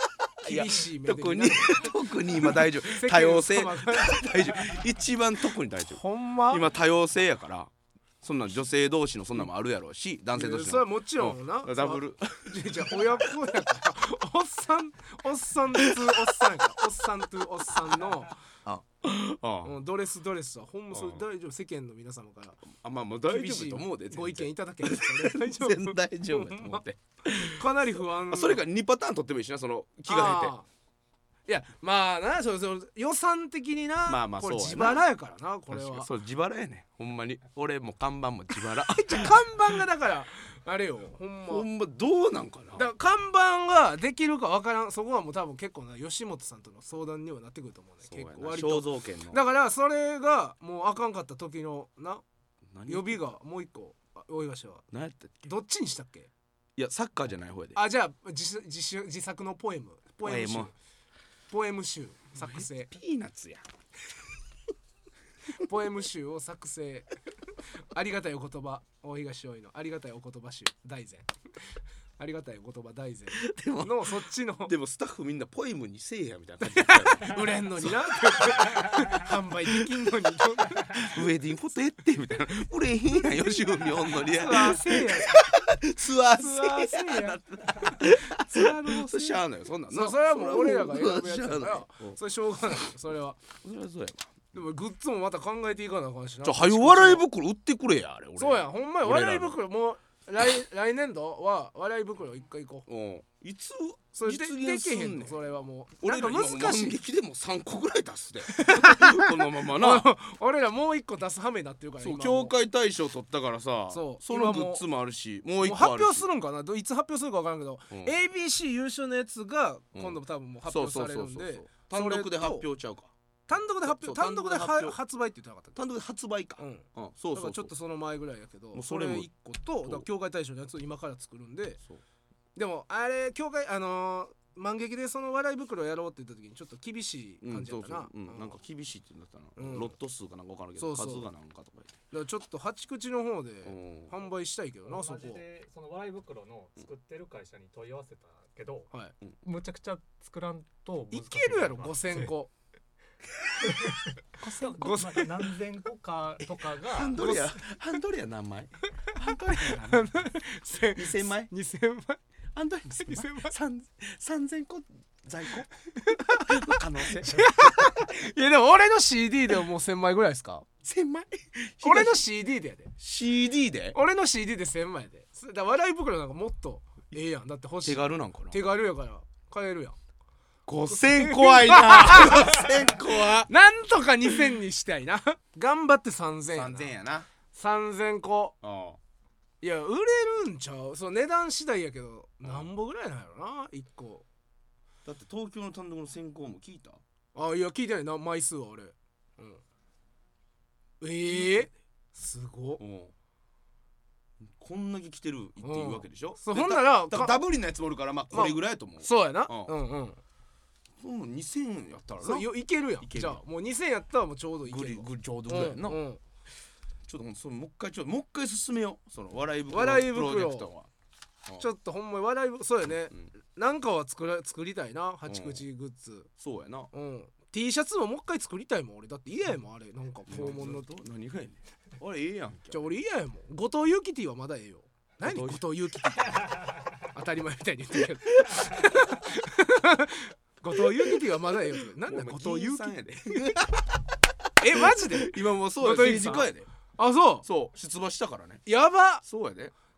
いや厳しい 目で特見にら れる特に今大 丈世間夫多様様が性大丈夫一番特に大丈夫ほんま今多様性やからそんなん女性同士のそんなんもあるやろうし男性同いや士それはのもちろんなうんダブル じゃじゃ親子やからおっさんおっさんとおっさんやからおっさんとおっさんのあうんドレスドレスはほんまそれうん大丈夫世間の皆様からあまあまあ大厳丈し夫いと思うでご意見いただけそれ大 全丈夫然全然大丈夫やと思ってかなり不安あそれか2パターン取ってもいいしなその着替えてあーいやまあなそうそう予算的になまあまあこれそう自やな腹やからなこれ確かはにそう自腹やねんほんまに俺も看板も自腹じゃあ看板がだからあれよほんまほんまどうなんかなだから看板ができるかわからんそこはもう多分結構な吉本さんとの相談にはなってくると思うねそうや結な構割肖と像権のだからそれがもうあかんかった時のな何予備がもう一個あ大東は何やったっけどっちにしたっけいやサッカーじゃない方やであじゃあ自主自主自作のポエムポエム集ポエムポエム集作成ピーナッツやポエム集を作成 ありがたいお言葉大東大井のありがたいお言葉集大全 ありがたいお言葉大全のそっちのでもスタッフみんなポエムにせえやみたいな感じだったよ売れんのにな販売できんのにウェディングフォトやってみたいな売れへんやん吉文おんのにツアーせいやツアーツアーせせえいやや ツアーの そせれいしゃあないよそんなんなそうそれはもう俺らが選ぶやつそれやはしかゃあないらうんそれしょうがないよそれはそれはそうやわでもグッズもまた考えていかなあかんしなじゃあはよ笑い袋売ってくれやあれ俺そうやほんまや俺ら笑いの袋もう来来年度は笑い袋一回行こううんいつそれで実で現きすへんんねのんそれはもうな俺んらか今難し万い劇でも3個ぐらい 出すでこのままな俺 俺らもう一個出す羽目になってるからそう今も協会大賞取ったからさそそうのグッズもあるしもう一もう個発あるし表するんかなどいつ発表するか分からんけど、うん ABC 優勝のやつが今度多分もう発表そさうれそるうそんうそうでそう単独で発それと表ちゃうか単独で発そう表単独で単独で発は表発売って言ってなかった単独で発売かう、んうん、そだうそかうらちそょうっとその前ぐらいやけどもうそそれれも1個とうだから協会大賞のやつを今から作るんでそうでもあれ協会あのー、万劇でその笑い袋やろうって言った時にちょっと厳しいうん感じやそっうたそなう、うんうなんか厳しいってなったな、うんロット数かなんか分からんけそどうそう数がなんかとかだからちょっと八口の方で言って、販売したいけどなそマこジでその笑い袋の作ってる会社に問い合わせたけど、はいむちゃくちゃ作らんといけるやろ5000個個5000個個なんか何千個かとか がハンドルやハンドルや何枚 ハンドルや何枚2000枚2000枚ハンドルや2000枚三3000個在庫 の可能性 いやでも俺の CD でももう1000枚ぐらいですか1000枚 俺の CD でやで CD で俺の CD で1000枚やでそだから笑い袋なんかもっとええやんだって欲しい手軽なんかな手軽やから買えるやん5000怖いな5000怖なんとか2000にしたいな頑張って3000やな3000やな3000個うんいや売れるんちゃうその値段次第やけどなんぼぐらいなんやろな1個だって東京の単独の選考も聞いたあいや聞いてないな枚数は俺、うん、ええすごっうんこんだけ来てるっていうわけでしょそうでほんならだからダブリンのやつもおるからまあこれぐらいやと思う、そうやなううんうんその2000やったらそなうよいけるやんいけるじゃあもう2000やったらもうちょうどいけグリるわグリちょうどぐらいやな、うんうんちょっとほんとそのもう一回ちょっともう一回進めようその笑い袋笑いプ袋ロジェクトはちょっとほんま笑いそうやね、うんなんかは作ら作りたいな八口グッズそうやなうん、T シャツももう一回作りたいもん俺だって嫌やもんあれなんか肛門のど何がやねんあれええやんじゃあ俺嫌やもん後藤ユキティはまだええよ何後後藤藤ユキティ 当たり前みたいに言ってるけど後藤ユキティはまだええよなんだお前後藤ユ議キ員テさんィやでえマジで 今もうそう後や藤議政員さん治家やであそうそう出馬したからねやばそうやで